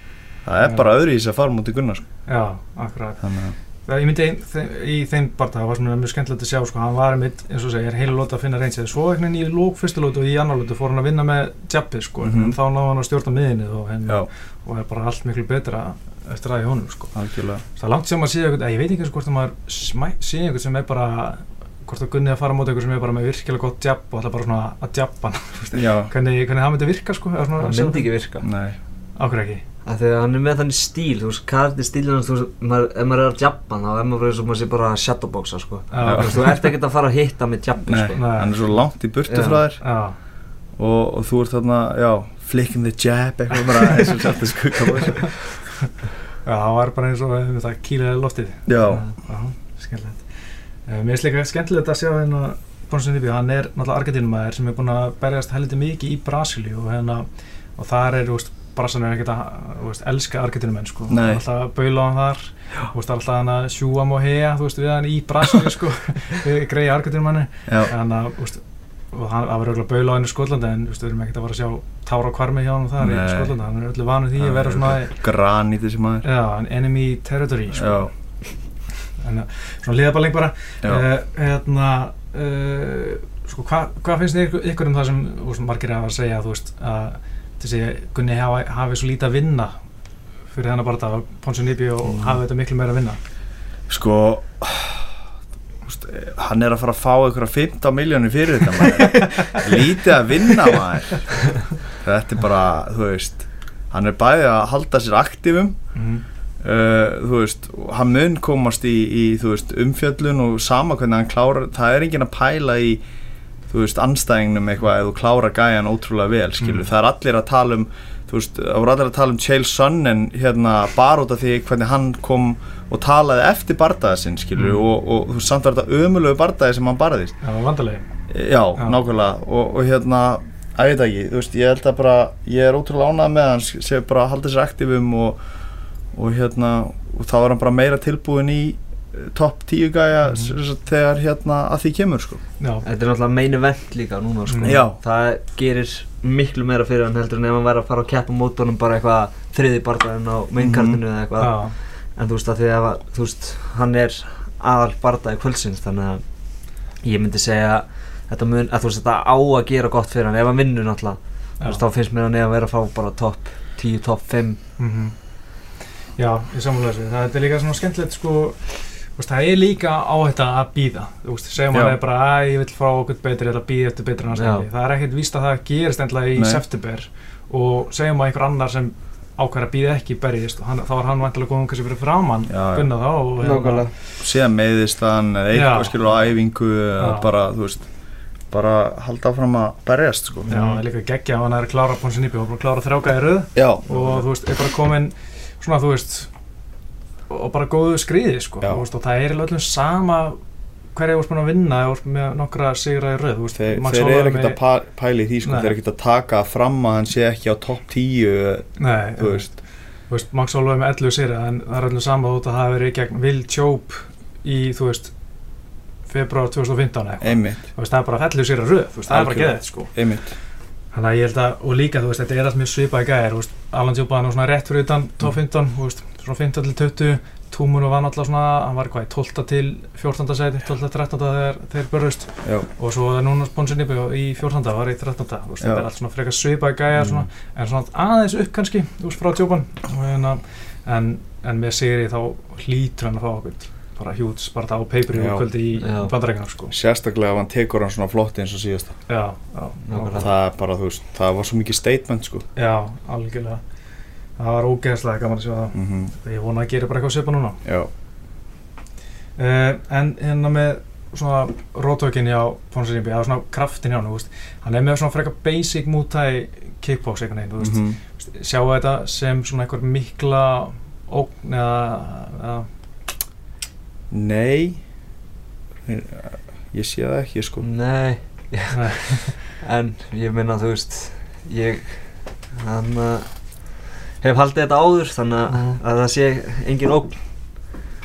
Það er Já. bara öðru í þess að fara mútið Gunnar sko. já, akkurat þannig að Það, Ég myndi í þeim barða, það var svona mjög skemmtilegt að sjá sko, hann var mitt, eins og segir, heila lóta að finna reynsið svo einhvern veginn í lók fyrstu lótu og í annar lótu fór hann að vinna með jabbi sko, Mhm. en þá náði hann að stjórna miðinni og, henn, já, og er bara allt miklu betra eftir að í honum sko. algjörlega Það er langt sem að sé eitthvað, ég veit ekki eins og hvort að maður sé eitthvað sem er bara hvort að Gunni að fara á móti eitthvað sem er bara með virkilega gott jabb og ætla bara svona að jabba hann hvernig, hvernig það myndi virka sko Það myndi ekki virka nei, Áhverju ekki? Að Þegar hann er með þannig stíl, þú veist, hvað er stílinn hans, þú veist, maður, ef maður er að jabba þá er maður eins og maður sé bara að shadowboxa, sko. Já, Þú ert ekkert að fara að hitta með jabbi, nei, sko. Nei. hann er svo langt í burtu Já. frá þér. Já, og, og þú ert þarna, já, flicking the jab eitthvað bara eins og sjálft að skugga á þessu já, það var bara eins og við það kýlaði loftið. Já, Já, skemmtilegt. Uh, Mér finnst líka skemmtilegt að sjá hérna Ponsin Nibbi, hann er náttúrulega argentínumæður sem er búinn að berjast heldur mikið í Brasilíu og hérna, og þar er, þú veist, Brasilíu er ekkert að, veist, elska argentínumenn, sko. Nei. alltaf að baula á hann þar. Þú veist, alltaf hann að sjúa veist, við hann í Brasilíu, sko. Við greiði argentínumenni. Þannig að, veist, og hann það var auðvitað baula á henni í Skotlandi en, veist, við erum ekkert að fara að sjá tára og kvarmi hjá hann þar í Nei. Skotlandi, hann er öllu vanur því að vera svona, granít þessi maður já, enemy territory, sko. En uh, svona liðaballing bara. Uh, hérna uh, sko, hvað hva finnst ykkur, um það sem margir hafa að segja þú veist, að þessi Gunni hafi, hafi svo lítið að vinna fyrir þennan bara þetta Ponsun Nibi og Mm. hafi þetta miklu meira að vinna sko hann er að fara að fá einhverja 15 miljónir fyrir þetta lítið að vinna maður þetta er bara, þú veist hann er bæði að halda sér aktífum mm. Uh, þú veist, hann mun komast í, í veist, umfjöllun og sama hvernig hann klárar, það er enginn að pæla í þú veist, anstæðingnum eitthvað ef þú klárar gæjan ótrúlega vel, skilur Mm. það er allir að tala um, þú veist það voru allir að tala um Chael Sonnen hérna bara út af því hvernig hann kom og talaði eftir bardaða sinn, skilur Mm. og, og þú veist, samt var þetta ömulegu bardaði sem hann barðist það var vandalegi Já, Já. nákvæmlega og, og hérna, að veit ekki, þú veist, ég held að bara ég er ótrúlega ánægð með hann sem bara að halda sér aktífum og, og hérna og þá er hann bara meira tilbúin í topp tíu gæja mm. þegar hérna að því kemur sko. Þetta er náttúrulega meinu vend líka núna sko. mm. það gerir miklu meira fyrir hann heldur en ef hann væri að fara að keppa mótunum bara eitthvað þriði barndaginn á mainkartinu mm. eða eitthvað Já. en þú veist að því að þú veist, hann er aðal barndagi kvöldsins þannig að ég myndi segja þetta mun, að þú veist þetta á að gera gott fyrir hann ef hann vinnur náttúrulega þú veist þá finnst mér hann eða að vera að fá bara topp 10, topp 5 -hmm. Já, ég samfélag Veist, það er líka á þetta að býða segjum að það er bara að ég vil fá okkur betri eða býða eftir betri náttúrulega það er ekkert víst að það gerist endla í Nei. september. Og segjum að einhver annar sem ákvæður að býða ekki berjist og hann, þá er hann vantilega góðum kannski fyrir framann gunna þá og hérna síðan meðist hann eitthvað skilur á æfingu bara þú veist bara halda áfram að berjast sko. Já, það er líka geggja að hann er að klára Ponsi Nýpi og klára þrjáka í rauð og þú veist, er bara komin svona þú veist og bara góðu skriði sko. Veist, og það er alveg sama hverja ert búin að vinna með nokkra sigra í rauð veist, Þeir, þeir eru ekkert að pæ, pæli því sko, þeir eru ekkert að taka fram að hann sé ekki á topp 10 Nei, þú veist. Max Holloway með 11 sigra en það er alveg sama út að það hefur verið gegn Will Chope í, þú veist februar 2015 eitthvað. Það er bara 11 sigra þú veist, það er bara geðið sko. Þannig að ég held að, og líka þú veist, þetta er alltaf mjög svipað í gæðir, Alan Djúbaðan var svona rétt fyrir utan top 15, þú veist, svona 15 til 20, Túmunu var náttúrulega svona, hann var hvað, 12 til 14. seti, 12 til 13. þegar þeir börjust og svo er núna sponsinni í 14. var í 13. Þú veist, þetta er allt svona frekar svipað í svona, mm. en svona aðeins upp kannski, þú veist, frá Djúbaðan, hérna, en, en með Sigri þá hlýtur hann að fá okkur bara hjúts, bara það á peipri og kvöldi í bandarækina sko. sérstaklega ef hann tekur hann svona flott eins og síðast já, já, það er bara þú veist, það var svo mikið statement sko já, algjörlega það var ógeðslega gaman að sjá það. Mm -hmm. ég vona að gera bara eitthvað svipa núna. Uh, en hérna með svona rótökin hjá Ponsarímbi, eða svona kraftin hjá hann hann er með svona frekar basic mútæ kickbox eitthvað neina, mm -hmm. sjáu þetta sem svona eitthvað mikla ógn eða, eða? Nei. Ég sé það ekki sko. Nei. En ég minna þú veist ég þannig að hef haldið þetta áður þannig að, mm. að það sé engin ógn.